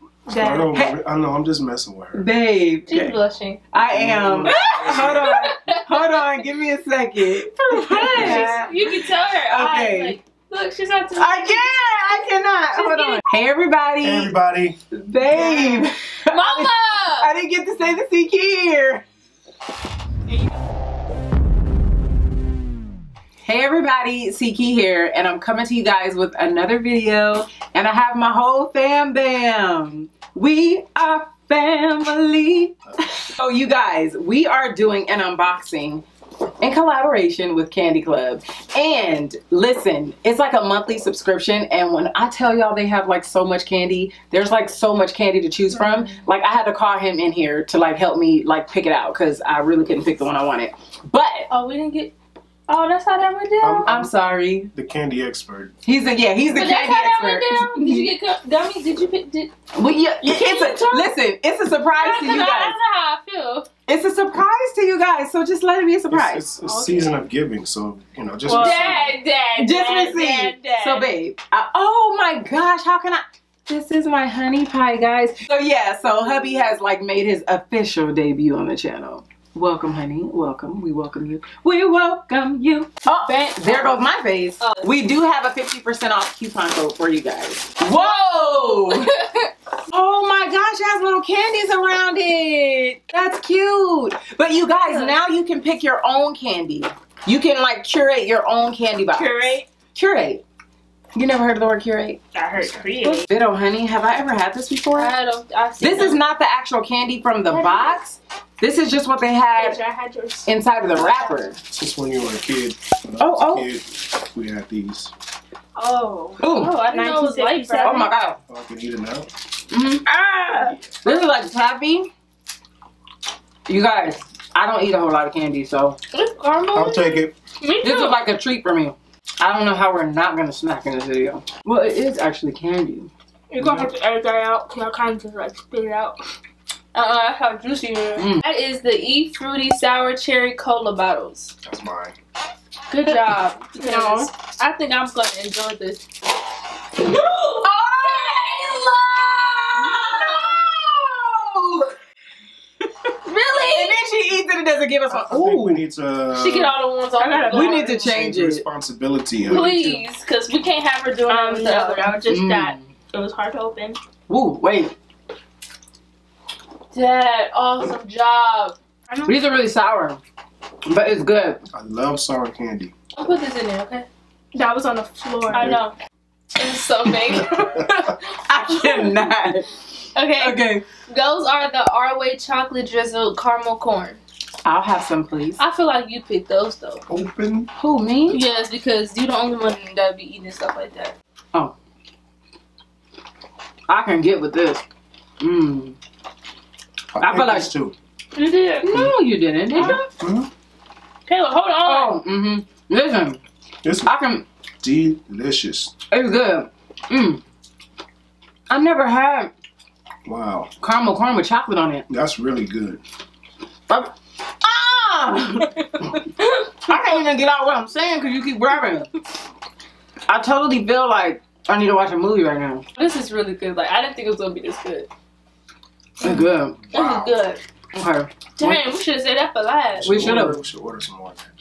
I, Dad. don't, Hey. I know, I'm just messing with her. babe. She's okay. blushing. I am. Hold on. Hold on. Give me a second. She's- you can tell her Okay. Like, look, she's not. I can't. I cannot. Hold on. Hey, everybody. Hey, everybody. Babe. Mama. I didn't get to say the C key here. Hey everybody, C Key here, and I'm coming to you guys with another video, and I have my whole fam bam. We are family. so you guys, we are doing an unboxing in collaboration with Candy Club. And listen, it's like a monthly subscription, and when I tell y'all they have like so much candy, there's like so much candy to choose from. Mm-hmm. Like I had to call him in here to like help me like pick it out because I really couldn't pick the one I wanted. But Oh, we didn't get. Oh, that's how that went down. I'm- I'm um, sorry. The candy expert. He's the yeah, he's the but that's candy how that expert. went down. Did you get cu- gummy? Did you pick? Did Well, yeah, You it's can't a, listen. It's a surprise that's to you not guys. how I feel. It's a surprise to you guys. So just let it be a surprise. it's a season of giving, so, you know, just Well, receive. Dad, dad, just dad, receive. dad, dad. So, babe. I, oh my gosh, how can I? This is my honey pie, guys. So yeah, so hubby has like made his official debut on the channel. Welcome, honey. Welcome. We welcome you. We welcome you. Oh, there goes my face. Oh. We do have a 50% off coupon code for you guys. Whoa! Oh my gosh, it has little candies around it. That's cute. But you guys, Yeah. now you can pick your own candy. You can like curate your own candy box. Curate. Curate. You never heard of the word curate? I heard create. Fiddle honey, have I ever had this before? I don't. I see This is not the actual candy from the box. This is just what they had I had yours. inside of the wrapper. Just when you were a kid. Oh, oh. kid, we had these. Oh. Ooh. Oh, I didn't know it was light 1957. Oh my god. Oh, I can eat it now. Mhm. Ah. This is like taffy. You guys, I don't eat a whole lot of candy, so It's caramel. I'll take it. This is like a treat for me. I don't know how we're not gonna snack in this video. Well, it is actually candy. You're gonna have to edit that out because I kind of just like spit it out. Uh-uh, that's how juicy it is. Mm. That is the E Fruity Sour Cherry Cola bottles. That's mine. Good job. No. because I think I'm gonna enjoy this. Oh! Really? And then she eats it and doesn't give us I one. think we Ooh. need to. She get all the ones on I gotta- the We need to change it. responsibility. Please, because we can't have her doing that Um, with no, the other. that was just Mm. that. It was hard to open. Ooh, wait. Dad, awesome job. These are really sour, but it's good. I love sour candy. I'll put this in there, okay? That was on the floor. I know. It's so big. I cannot. okay, Okay. those are the Arway chocolate drizzled caramel corn. I'll have some, please. I feel like you picked those though. Open. Who, me? Yes, because you're the only one that be eating stuff like that. Oh. I can get with this. Mmm. I feel like- too. You did. No, you didn't, did you? Mhm. Kayla, hold on. Oh, mm-hmm. Listen, This I can. delicious. It's good. Mmm. I never had Wow, caramel corn with chocolate on it. that's really good. Ah! I can't even get out what I'm saying because you keep grabbing. I totally feel like I need to watch a movie right now. This is really good. Like I didn't think it was gonna be this good. It's good. This Wow. is good. Okay, Damn, we should have said that for last. We should've. We should order some more.